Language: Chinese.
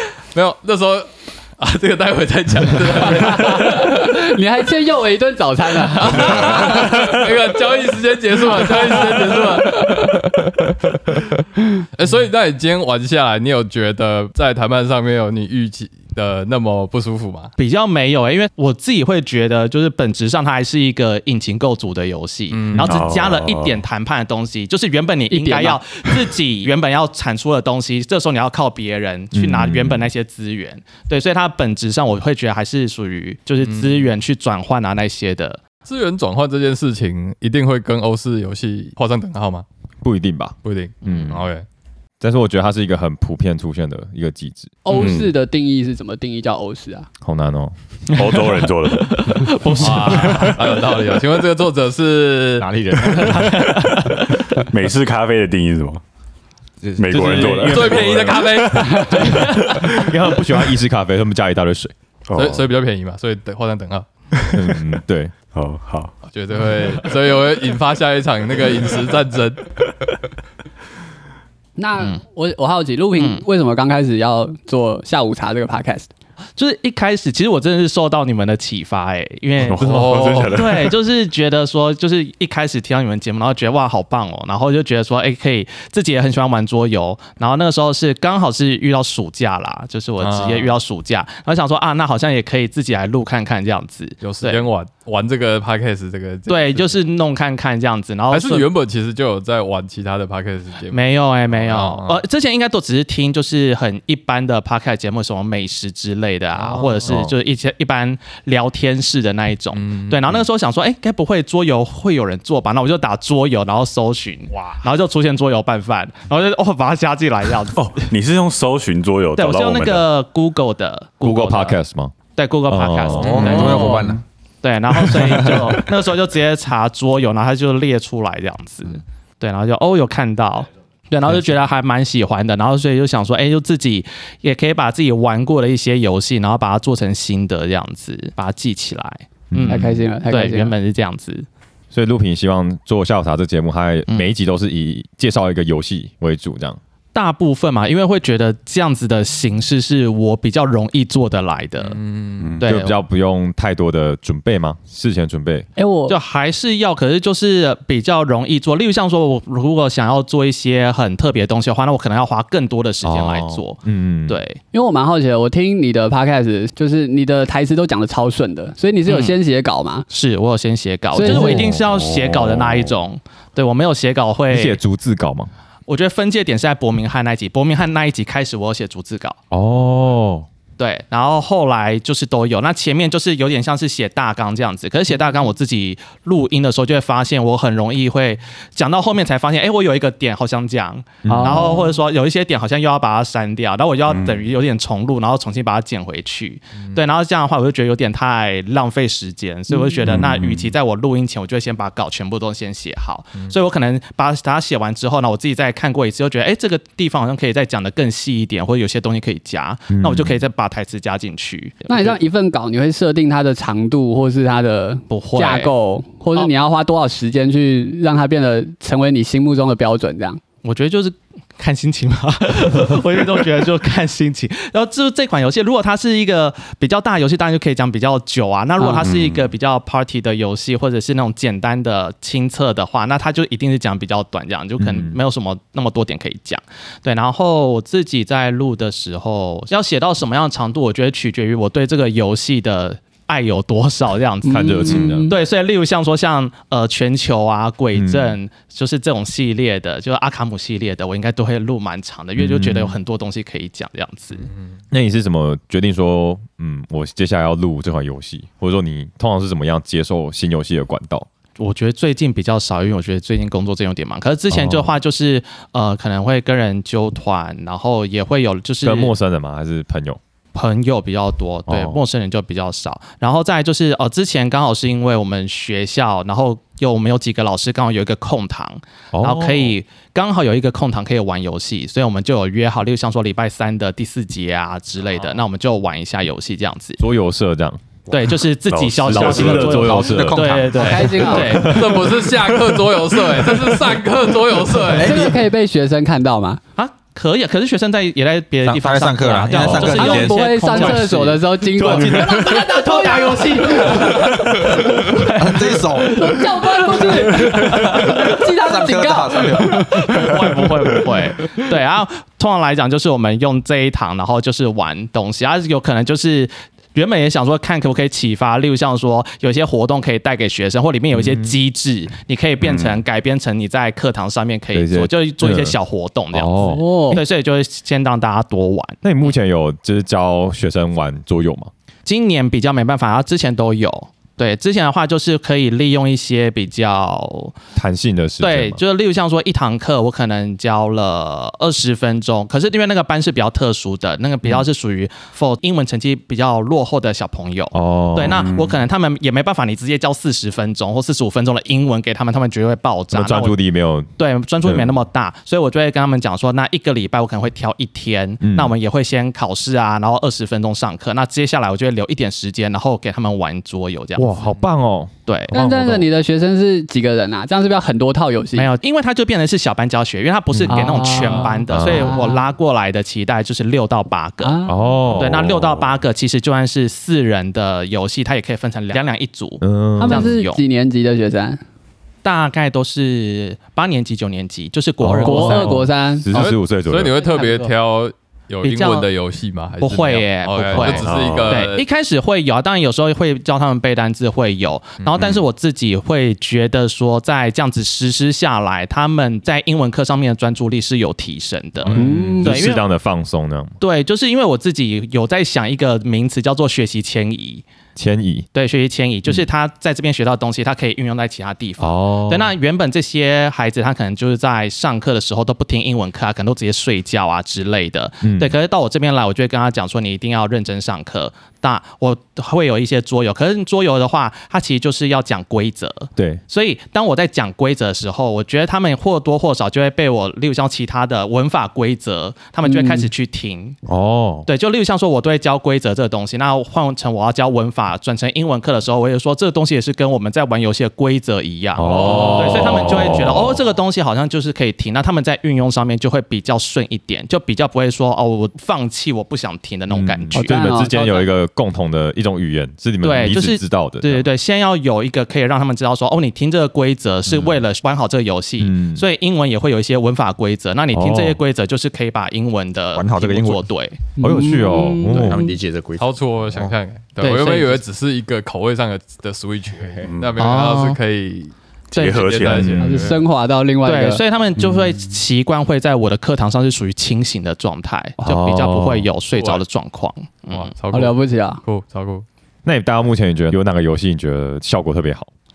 没有，那时候啊，这个待会再讲。 真的你还欠佑维一顿早餐啊 呢。嗯那个交易时间结束了，交易时间结束了。 哎、所以那你今天玩下来，你有觉得在谈判上面有你预期的那么不舒服吗？比较没有诶、欸因为我自己会觉得，就是本质上它还是一个引擎构筑的游戏，然后只加了一点谈判的东西，就是原本你应该要 自己原本要产出的东西，这时候你要靠别人去拿原本那些资源，对，所以它本质上我会觉得还是属于就是资源去转换啊那些的，资源转换这件事情一定会跟欧式游戏画上等号吗？不一定吧。不一定。嗯， OK，但是我觉得它是一个很普遍出现的一个机制，欧式的定义是怎么定义叫欧式啊？好难哦。 欧洲人做的，不是哇，很有道理啊。请问这个作者是哪里人？啊 美式咖啡的定义是什么？就是美国人做就是的，最便宜的咖啡，因为他们不喜欢意式咖啡，他们加一大堆水。所以所以以比较便宜嘛，所以等画上等号。嗯，对，哦好，我觉得 会，所以我会引发下一场那个饮食战争。嗯那我我好奇，陆平为什么刚开始要做下午茶这个 podcast？就是一开始，其实我真的是受到你们的启发哎、因为哦我真的假对， 就是觉得说，就是一开始听到你们节目，然后觉得哇好棒哦，然后就觉得说，哎、可以自己也很喜欢玩桌游，然后那个时候是刚好是遇到暑假啦，就是我职啊业遇到暑假，然后想说啊，那好像也可以自己来录看看这样子，有时间玩玩这个 podcast 这个对，就是弄看看这样子，然后还是顺原本其实就有在玩其他的 podcast 节目，没有哎、没有，哦呃，之前应该都只是听就是很一般的 podcast 节目，什么美食之类的啊，哦或者是就是一些一般聊天式的那一种，对。然后那个时候想说，哎、该不会桌游会有人做吧？那我就打桌游，然后搜寻，哇，然后就出现桌游拌饭，然后就哦把它加进来这样子。哦，你是用搜寻桌游对，找我是到用我那们的，个 Google 的 Google 的 Podcast 吗？对 Google Podcast，、哦对啊中有伙伴呢？对，然后所以 就那个时候就直接查桌游，然后他就列出来这样子，对，然后就哦有看到。对，然后就觉得还蛮喜欢的，然后所以就想说，哎，就自己也可以把自己玩过的一些游戏，然后把它做成新的这样子，把它记起来。嗯太开心了，太对，开心原了。本是这样子。所以陆平希望做下午茶这节目，它每一集都是以介绍一个游戏为主，这样。大部分嘛，因为会觉得这样子的形式是我比较容易做得来的，嗯，对就，比较不用太多的准备吗？事前准备哎，我就还是要，可是就是比较容易做。例如像说，我如果想要做一些很特别的东西的话，那我可能要花更多的时间来做。哦嗯，对，因为我蛮好奇的，我听你的 podcast，就是你的台词都讲的超顺的，所以你是嗯有先写稿吗？是我有先写稿，所以就是是我一定是要写稿的那一种。对我没有写稿哦你写会，逐字稿吗？我觉得分界点是在伯明翰那一集，伯明翰那一集开始我有写逐字稿。哦，对，然后后来就是都有，那前面就是有点像是写大纲这样子，可是写大纲我自己录音的时候就会发现，我很容易会讲到后面才发现，哎，我有一个点好想讲，哦然后或者说有一些点好像又要把它删掉，然后我就要等于有点重录，然后重新把它剪回去，对，然后这样的话我就觉得有点太浪费时间，所以我就觉得那与其在我录音前，我就会先把稿全部都先写好，所以我可能把它写完之后呢，我自己再看过一次，就觉得哎，这个地方好像可以再讲的更细一点，或者有些东西可以加，那我就可以再把台词加进去。那你这我觉样得一份稿，你会设定它的长度，或是它的不会架构，或是你要花多少时间去让它变得成为你心目中的标准？这样我觉得就是看心情吧， 我一直都觉得就看心情。然后就这款游戏，如果它是一个比较大的游戏，当然就可以讲比较久啊。那如果它是一个比较 party 的游戏，或者是那种简单的亲测的话，那它就一定是讲比较短，这样就嗯可能没有什么那么多点可以讲。对，然后我自己在录的时候，要写到什么样的长度，我觉得取决于我对这个游戏的爱有多少这样子。看热情的。对，所以例如像说像呃全球啊、鬼嗯阵，就是这种系列的，就是阿卡姆系列的，我应该都会录蛮长的，因为就觉嗯得有很多东西可以讲这样子。那你是怎么决定说，嗯，我接下来要录这款游戏，或者说你通常是怎么样接受新游戏的管道？我觉得最近比较少，因为我觉得最近工作真有点忙。可是之前的哦话就是、呃可能会跟人揪团，然后也会有就是跟陌生人吗？还是朋友？朋友比较多，对，哦陌生人就比较少。然后再来就是哦、呃之前刚好是因为我们学校，然后有我们有几个老师刚好有一个空堂，哦然后可以刚好有一个空堂可以玩游戏，所以我们就有约好，例如像说礼拜三的第四节啊之类哦的，那我们就玩一下游戏这样子。桌游社这样，对，就是自己小小老型师的的桌桌游游的社空对对堂，对，好开心啊对，这不是下课桌游社、欸，这是上课桌游社、哦欸。这个可以被学生看到吗？啊，可以啊，可是学生在也在别的地方他在上课课啊啦，他在上就课是他有们些不会上厕所的时候经过，老师在那偷打游戏， 这一首教官过去，记他的警告。不会不会不会，对然后通常来讲，就是我们用这一堂，然后就是玩东西，啊，有可能就是。原本也想说看可不可以启发，例如像说有一些活动可以带给学生，或里面有一些机制，你可以变成、改编成你在课堂上面可以对做，对就是做一些小活动这样子。哦哦，对，所以就会先让大家多玩。那你目前有就是教学生玩桌游吗？今年比较没办法，然后之前都有。对，之前的话就是可以利用一些比较弹性的时对，间吗？就是例如像说一堂课，我可能教了二十分钟，可是因为那个班是比较特殊的，那个比较是属于 for 英文成绩比较落后的小朋友。嗯哦，对，那我可能他们也没办法，你直接教四十分钟或四十五分钟的英文给他们，他们绝对会爆什炸。么专那我注力没有？对，专注力没那么大，所以我就会跟他们讲说，那一个礼拜我可能会挑一天，嗯那我们也会先考试啊，然后二十分钟上课，那接下来我就会留一点时间，然后给他们玩桌游这样。哇，好棒哦！对，那这样子，你的学生是几个人啊？这样是不是要很多套游戏？没有，因为它就变成是小班教学，因为它不是给那种全班的，嗯所以我拉过来的期待就是六到八个。啊，哦，嗯对，那六到八个其实就算是四人的游戏，它也可以分成两两一组，嗯，他们这样子是用几年级的学生？大大概都是八年级、九年级，就是国二、哦国三二、国三，十四十五岁左所以你右。会特别挑有英文的游戏吗？还是不会耶没有，OK，不会哦就哦只是一对，个一开始会有啊，当然有时候会教他们背单字会有，然后但是我自己会觉得说，在这样子实施下来，他们在英文课上面的专注力是有提升的。嗯，就对因为适当的放松呢，对，就是因为我自己有在想一个名词叫做学习迁移，迁移对，学习迁移就是他在这边学到的东西，他可以运用在其他地方。哦对，那原本这些孩子他可能就是在上课的时候都不听英文课啊，可能都直接睡觉啊之类的。对，可是到我这边来，我就会跟他讲说，你一定要认真上课。那我会有一些桌游，可是桌游的话，它其实就是要讲规则。对所以当我在讲规则的时候，我觉得他们或多或少就会被我，例如像其他的文法规则，他们就会开始去听。哦，对，就例如像说，我都会教规则这个东西，那换成我要教文法，转成英文课的时候，我也说这个东西也是跟我们在玩游戏的规则一样。哦对，所以他们就会觉得，哦，这个东西好像就是可以停，那他们在运用上面就会比较顺一点，就比较不会说，哦，我放弃，我不想停的那种感觉。哦啊就对嗯你们之间有一个共同的一种语言，是你们对彼就此是知道的。对对对，先要有一个可以让他们知道说，哦，你听这个规则是为了玩好这个游戏，嗯所以英文也会有一些文法规则。那你听这些哦规则，就是可以把英文的玩好这个题目英文做对。好有趣哦嗯对他们理解这规则超出我想象欸。哦对对我原本所以以为只是一个口味上的的 Switch，欸那没有想到是可以嗯结合起来连在一。起的它是对升华到另外一哦嗯对，个。所以他们就会习惯会在我的课堂上是属于清醒的状态，哦就比较不会有睡着的状况。哇，超好了酷，不起啊！酷，超酷。那你大家目前你觉得有哪个游戏你觉得效果特别好？